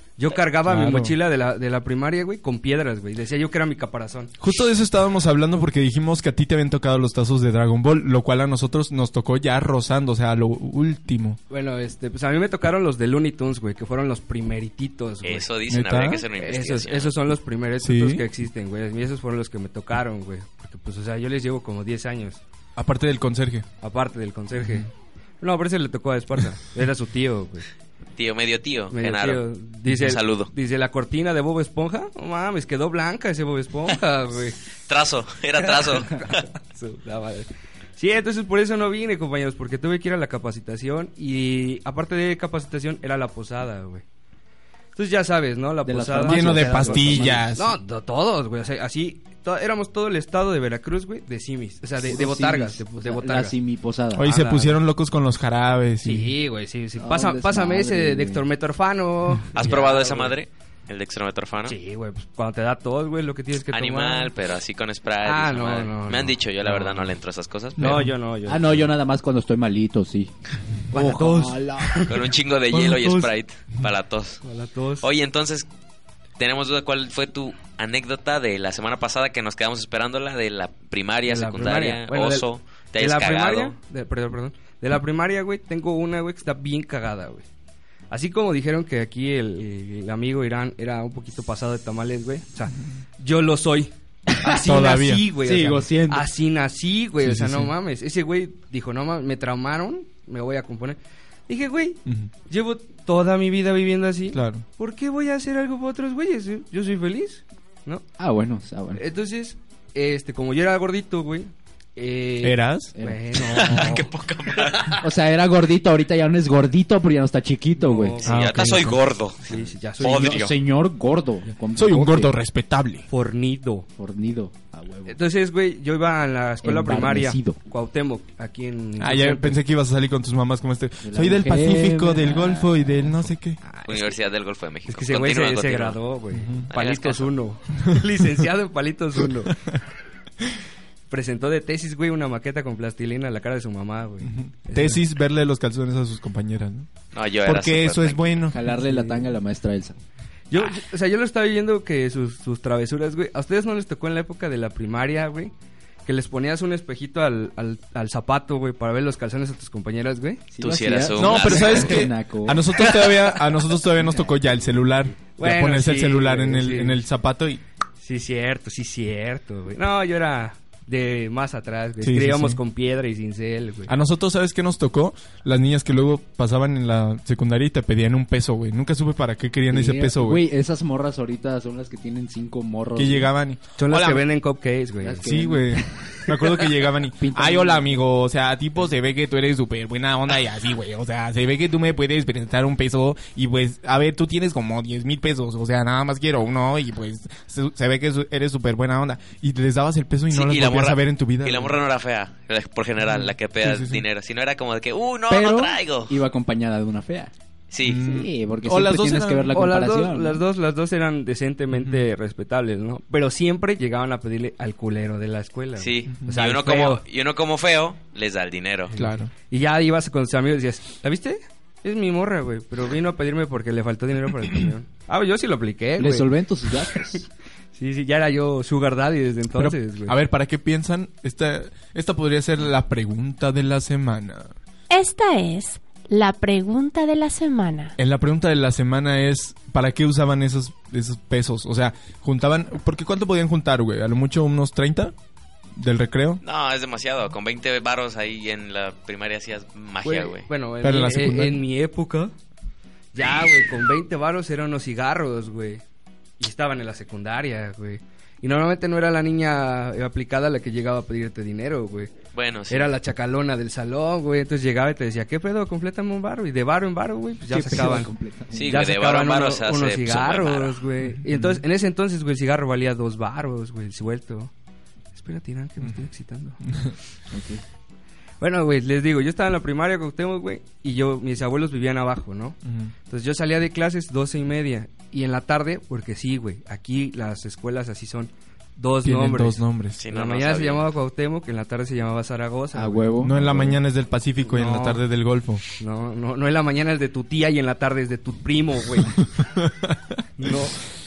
Yo cargaba mi Claro. mochila de la, de la primaria, güey, con piedras, güey. Decía yo que era mi caparazón. Justo de eso estábamos hablando porque dijimos que a ti te habían tocado los tazos de Dragon Ball, lo cual a nosotros nos tocó ya rozando, o sea, lo último. Bueno, este, pues a mí me tocaron los de Looney Tunes, güey, que fueron los primerititos, güey. Eso dicen, ¿Neta? habría que hacer una Esos, investigación. esos son los primeros Sí. tutos que existen, güey. A mí esos fueron los que me tocaron, güey. Porque, pues, o sea, yo les llevo como 10 años, Aparte del conserje. aparte del conserje. No, pero ese le tocó a Esparta. Era su tío, güey. Tío, medio tío. Medio Genaro. tío. Dice, Un saludo. Dice, la cortina de Bob Esponja. No mames, quedó blanca ese Bob Esponja, güey. Trazo, era trazo. Su- la madre. Sí, entonces por eso no vine, compañeros, porque tuve que ir a la capacitación y aparte de capacitación era la posada, güey. Entonces ya sabes, ¿no? La De las posada. farmacias. Lleno de Era los pastillas. No, to- todos, güey. o sea, así, to- éramos todo el estado de Veracruz, güey, de simis. O sea, de, de botargas. De, de La botargas. simiposada. Hoy se Ala. pusieron locos con los jarabes. y- Sí, güey, sí, sí. Ah, un Pasa- desmadre, pásame ese de güey. dextrometorfano. ¿Has Ya, probado esa güey. madre? El dextrometorfano. Sí, güey, pues cuando te da tos, güey, lo que tienes que Animal, tomar. pero así con Sprite. Ah, y esa no, madre. no, Me no. han dicho, yo la No. verdad no le entro a esas cosas. No, pero yo no, yo. Ah, no, yo nada más cuando estoy malito, sí. Ah, Para tos. Con un chingo de hielo y Sprite para la tos. Para la tos. Oye, entonces, tenemos duda cuál fue tu anécdota de la semana pasada que nos quedamos esperándola de la primaria, De la secundaria, primaria. Bueno, del- oso. Te de hayas la cagado. primaria, de, perdón, perdón. De la primaria, güey, tengo una, güey, que está bien cagada, güey. Así como dijeron que aquí el, el amigo Irán era un poquito pasado de tamales, güey. O sea, yo lo soy. Así Todavía. nací, güey. o sea, Sigo siendo. Así nací, güey. Sí, o sea, sí, no sí. mames. Ese güey dijo, no mames, me traumaron, me voy a componer. Dije, güey, Ujú. llevo toda mi vida viviendo así. Claro. ¿Por qué voy a hacer algo para otros güeyes? Yo soy feliz, ¿no? Ah, bueno, ah, bueno. Entonces, este, como yo era gordito, güey, Eh, ¿Eras? Bueno. Qué poca madre. O sea, era gordito, ahorita ya no es gordito, pero ya no está chiquito, No, güey. sí, Sí, Ah, ahorita ok, soy ok. gordo. Sí, sí, ya soy Señor- Podrido. Señor gordo. con Soy un bigote, gordo respetable. fornido. Fornido. A huevo. Entonces, güey, yo iba a la escuela primaria Embarnecido. Cuauhtémoc, aquí en... Ah, ya pensé que ibas a salir con tus mamás como este. la Soy del mujer, Pacífico, del ah. Golfo y del no sé qué. Universidad del Golfo de México. Es que ese güey se, Continúa, se continúa. graduó, güey. Hagas Palitos caso. 1. Licenciado en Palitos 1. Presentó de tesis, güey, una maqueta con plastilina en la cara de su mamá, güey. Es Tesis, verle los calzones a sus compañeras, ¿no? No, yo era Porque eso súper es bueno. Jalarle la tanga a la maestra Elsa. una- Yo, yo- o sea, yo lo estaba viendo que sus, sus travesuras, güey. ¿A ustedes no les tocó en la época de la primaria, güey? Que les ponías un espejito al, al, al zapato, güey, para ver los calzones a tus compañeras, güey. Tú sí eras un No, pero asco. ¿sabes qué? Naco. A nosotros todavía, a nosotros todavía nos tocó ya el celular. ya Bueno, ponerse el sí, celular en güey, el, sí. en el zapato y... Sí, cierto, sí, cierto, güey. No, yo era de más atrás, güey. Sí, sí, Escribíamos sí. Ah, con piedra y cincel, güey. A nosotros, ¿sabes qué nos tocó? Las niñas que luego pasaban en la secundaria y te pedían un peso, güey. Nunca supe para qué querían ese Sí, peso, güey. esas morras ahorita son las que tienen cinco morros. Que güey. llegaban y... Son las "Hola, que venden cupcakes, güey. Las que- Sí, güey. Me acuerdo que llegaban y... Pintan Ay, un- hola, amigo. O sea, tipo, se ve que tú eres súper buena onda y así, güey. O sea, se ve que tú me puedes presentar un peso y pues... A ver, tú tienes como 10 mil pesos. O sea, nada más quiero uno y pues... Se, se ve que su- eres súper buena onda. Y les dabas el peso y Sí, no las y la volvías morra, a ver en tu vida. Y la güey. morra no era fea, era por general, la que pedía Sí, sí, sí. dinero. Si no era como de que, uh, no, Pero Mm. no traigo. Mm. iba acompañada de una fea. Sí. Sí, porque O siempre las dos tienes eran- que ver la o las comparación. dos, las dos, las dos eran decentemente respetables, ¿no? Pero siempre llegaban a pedirle al culero de la escuela. güey. Sí, O sea, y, uno al feo. como, y uno como feo les da el dinero. Claro. Y ya ibas con tus amigos y decías, ¿la viste? Es mi morra, güey, pero vino a pedirme porque le faltó dinero para el camión. Ah, yo sí lo apliqué, Le güey. solvento sus gastos. Sí, sí, ya era yo sugar daddy desde Pero, entonces, güey. a ver, ¿para qué piensan? Esta, esta podría ser la pregunta de la semana. Esta es la pregunta de la semana. En la pregunta de la semana es, ¿para qué usaban esos, esos pesos? O sea, juntaban... Porque ¿cuánto podían juntar, güey? A lo mucho unos 30 del recreo. No, es demasiado. Con 20 varos ahí en la primaria hacías magia, güey. Bueno, en, Pero en mi- la secundaria. en mi época, ya, güey, con 20 varos eran unos cigarros, güey. Y estaban en la secundaria, güey. Y normalmente no era la niña eh, aplicada la que llegaba a pedirte dinero, güey. Bueno, sí. Era la chacalona del salón, güey. Entonces llegaba y te decía, ¿qué pedo? Complétame un baro. Y de baro en baro, güey, pues ya Qué sacaban. pedo completo. Sí, ya güey, de varo en sacaban varo uno- se hace pues, unos súper varo. cigarros, güey. Y entonces, en ese entonces, güey, el cigarro valía dos baros, güey, el suelto. Espérate, Irán, que me estoy excitando. Ok. Bueno, güey, les digo, yo estaba en la primaria con Cuauhtémoc, güey, y yo, mis abuelos vivían abajo, ¿no? Entonces yo salía de clases doce y media, y en la tarde, porque sí, güey, aquí las escuelas así son, dos Tienen nombres. dos nombres. Sí, En no, la no mañana se sabía. llamaba Cuauhtémoc, en la tarde se llamaba Zaragoza. Ah, A güey. huevo. No en la mañana es del Pacífico y en la No. tarde del Golfo. No, no, no en la mañana es de tu tía y en la tarde es de tu primo, güey. no.